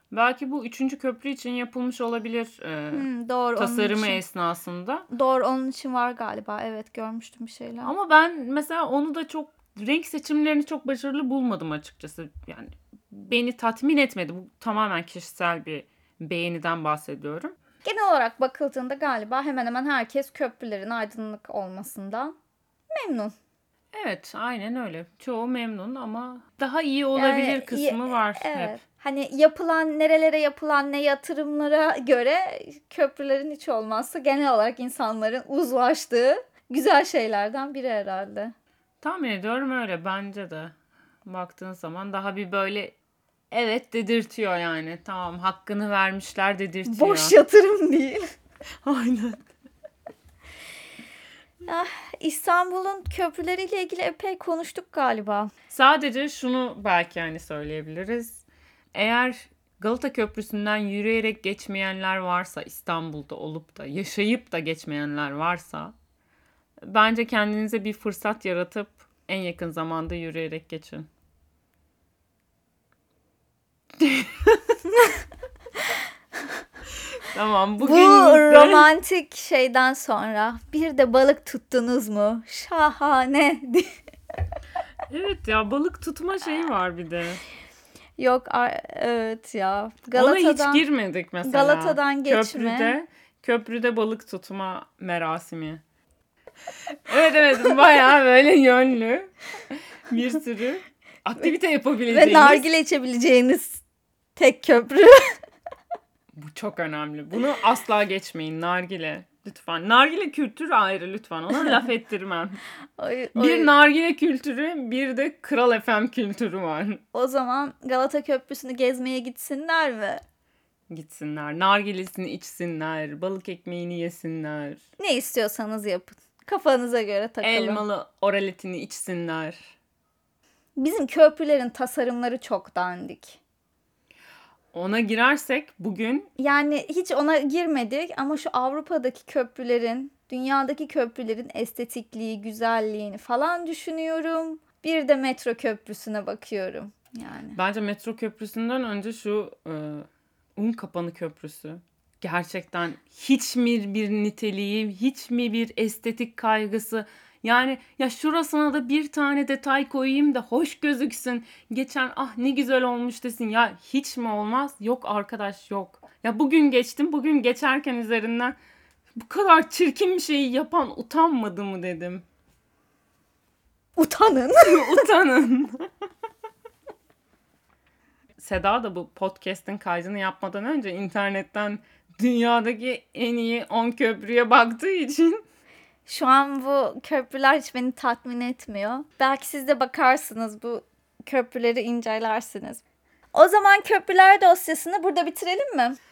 Belki bu üçüncü köprü için yapılmış olabilir e, Hmm, doğru. tasarımı için- esnasında. Doğru onun için var galiba. Evet görmüştüm bir şeyler. Ama ben mesela onu da çok renk seçimlerini çok başarılı bulmadım açıkçası. Yani beni tatmin etmedi. Bu tamamen kişisel bir beğeniden bahsediyorum. Genel olarak bakıldığında galiba hemen hemen herkes köprülerin aydınlık olmasından memnun. Evet, aynen öyle. Çoğu memnun ama daha iyi olabilir Yani, kısmı var Evet. hep. Hani yapılan nerelere yapılan ne yatırımlara göre köprülerin hiç olmazsa genel olarak insanların uzlaştığı güzel şeylerden biri herhalde. Tahmin ediyorum öyle bence de. Baktığın zaman daha bir böyle evet dedirtiyor yani. Tamam hakkını vermişler dedirtiyor. Boş yatırım değil. Aynen. İstanbul'un köprüleriyle ilgili epey konuştuk galiba. Sadece şunu belki hani söyleyebiliriz. Eğer Galata Köprüsü'nden yürüyerek geçmeyenler varsa İstanbul'da olup da yaşayıp da geçmeyenler varsa bence kendinize bir fırsat yaratıp en yakın zamanda yürüyerek geçin. Tamam Bu bugün de- romantik şeyden sonra bir de balık tuttunuz mu? Şahane. Evet ya balık tutma şeyi var bir de. Yok evet ya. Ona Galata'dan hiç girmedik mesela. Galata'dan geçme. Köprüde, köprüde balık tutma merasimi. Evet evet bayağı böyle yönlü bir sürü aktivite ve yapabileceğiniz. nargile içebileceğiniz tek köprü. Bu çok önemli. Bunu asla geçmeyin nargile. Lütfen. Nargile kültürü ayrı lütfen. Ona laf ettirmem. Oy- Bir oy- nargile kültürü, bir de Kral FM kültürü var. o zaman Galata Köprüsü'nü gezmeye gitsinler mi? Gitsinler, nargilesini içsinler, balık ekmeğini yesinler, Ne istiyorsanız yapın. Kafanıza göre takılın. elmalı oraletini içsinler. Bizim köprülerin tasarımları çok dandik. Ona girersek bugün Yani hiç ona girmedik ama şu Avrupa'daki köprülerin, dünyadaki köprülerin estetikliği, güzelliğini falan düşünüyorum. Bir de metro köprüsüne bakıyorum. Yani bence metro köprüsünden önce şu e, un kapanı köprüsü. Gerçekten hiç mi bir niteliği, hiç mi bir estetik kaygısı? Yani ya şurasına da bir tane detay koyayım da hoş gözüksün. Geçen ah ne güzel olmuş desin. Ya hiç mi olmaz? Yok arkadaş yok. Ya bugün geçtim. Bugün geçerken üzerinden bu kadar çirkin bir şeyi yapan utanmadı mı dedim. utanın. Utanın. Seda da bu podcast'in kaydını yapmadan önce internetten dünyadaki en iyi 10 köprüye baktığı için Şu an bu köprüler hiç beni tatmin etmiyor. Belki siz de bakarsınız bu köprüleri incelersiniz. O zaman köprüler dosyasını burada bitirelim mi?